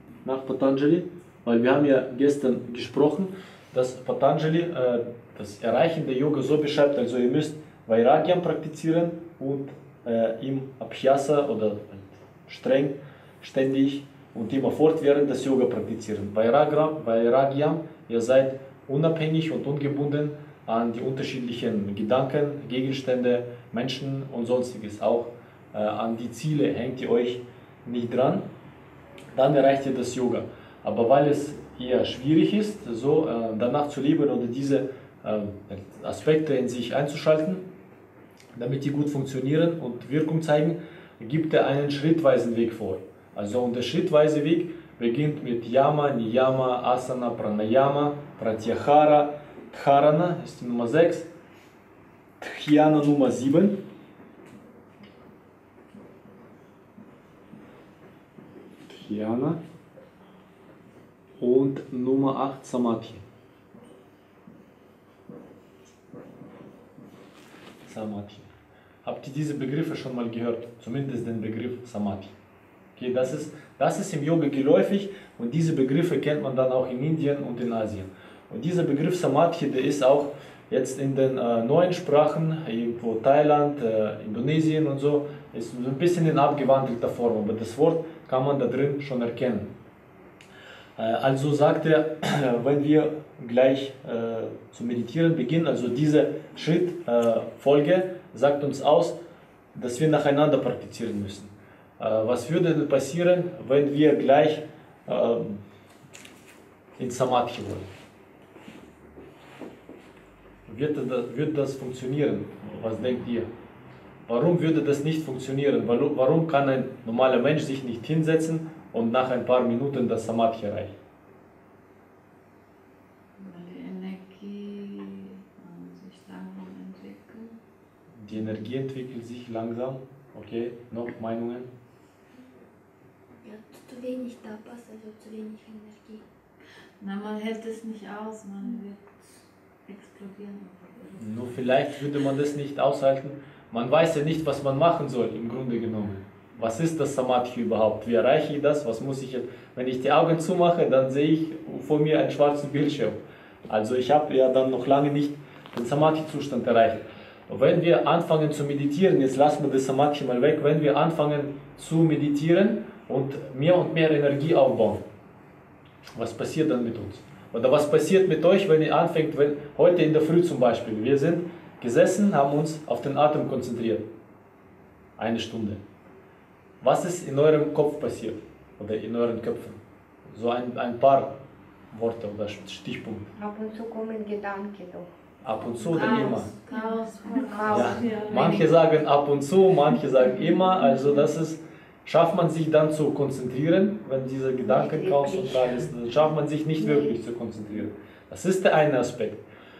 nach Patanjali, weil wir haben ja gestern gesprochen, dass Patanjali äh, das Erreichen der Yoga so beschreibt, also ihr müsst Vairagyam praktizieren und äh, im Abhyasa oder streng, ständig und immer fortwährend das Yoga praktizieren. Vairagyam, Vairagyam, ihr seid unabhängig und ungebunden an die unterschiedlichen Gedanken, Gegenstände, Menschen und sonstiges. Auch äh, an die Ziele hängt ihr euch nicht dran, dann erreicht ihr das Yoga. Aber weil es eher schwierig ist, so äh, danach zu leben oder diese äh, Aspekte in sich einzuschalten, damit die gut funktionieren und Wirkung zeigen, gibt er einen schrittweisen Weg vor. Also und der schrittweise Weg beginnt mit Yama, Niyama, Asana, Pranayama, Pratyahara, Dharana ist die Nummer 6, Dhyana Nummer 7. Dhyana und Nummer 8 Samadhi. Samadhi. Habt ihr diese Begriffe schon mal gehört? Zumindest den Begriff Samadhi. Okay, das, ist, das ist im Yoga geläufig und diese Begriffe kennt man dann auch in Indien und in Asien. Und dieser Begriff Samadhi, der ist auch jetzt in den äh, neuen Sprachen, irgendwo Thailand, äh, Indonesien und so, ist so ein bisschen in abgewandelter Form, aber das Wort kann man da drin schon erkennen. Äh, also sagt er, wenn wir gleich äh, zu meditieren beginnen, also diese Schrittfolge äh, sagt uns aus, dass wir nacheinander praktizieren müssen. Äh, was würde denn passieren, wenn wir gleich ähm, in Samadhi wollen? Wird das, wird das funktionieren? Was denkt ihr? Warum würde das nicht funktionieren? Warum, kann ein normaler Mensch sich nicht hinsetzen und nach ein paar Minuten das Samadhi erreichen? Weil die Energie äh, sich langsam entwickelt. Die Energie entwickelt sich langsam. Okay, noch Meinungen? Ja, zu wenig da passt, also zu wenig Energie. Na, man hält es nicht aus, man wird explodieren. Nur vielleicht würde man das nicht aushalten. Man weiß ja nicht, was man machen soll, im Grunde genommen. Was ist das Samadhi überhaupt? Wie erreiche ich das? Was muss ich jetzt? Wenn ich die Augen zumache, dann sehe ich vor mir einen schwarzen Bildschirm. Also ich habe ja dann noch lange nicht den Samadhi-Zustand erreicht. Wenn wir anfangen zu meditieren, jetzt lassen wir das Samadhi mal weg, wenn wir anfangen zu meditieren und mehr und mehr Energie aufbauen, was passiert dann mit uns? Oder was passiert mit euch, wenn ihr anfängt, wenn, heute in der Früh zum Beispiel, wir sind gesessen, haben uns auf den Atem konzentriert. Eine Stunde. Was ist in eurem Kopf passiert? Oder in euren Köpfen? So ein, ein paar Worte oder Stichpunkte. Ab und zu kommen Gedanken doch. Ab und zu oder immer? Chaos. Chaos. Ja. Manche sagen ab und zu, manche sagen immer. Also das ist, schafft man sich dann zu konzentrieren, wenn dieser Gedankenchaos und da ist, dann schafft man sich nicht wirklich zu konzentrieren. Das ist der eine Aspekt.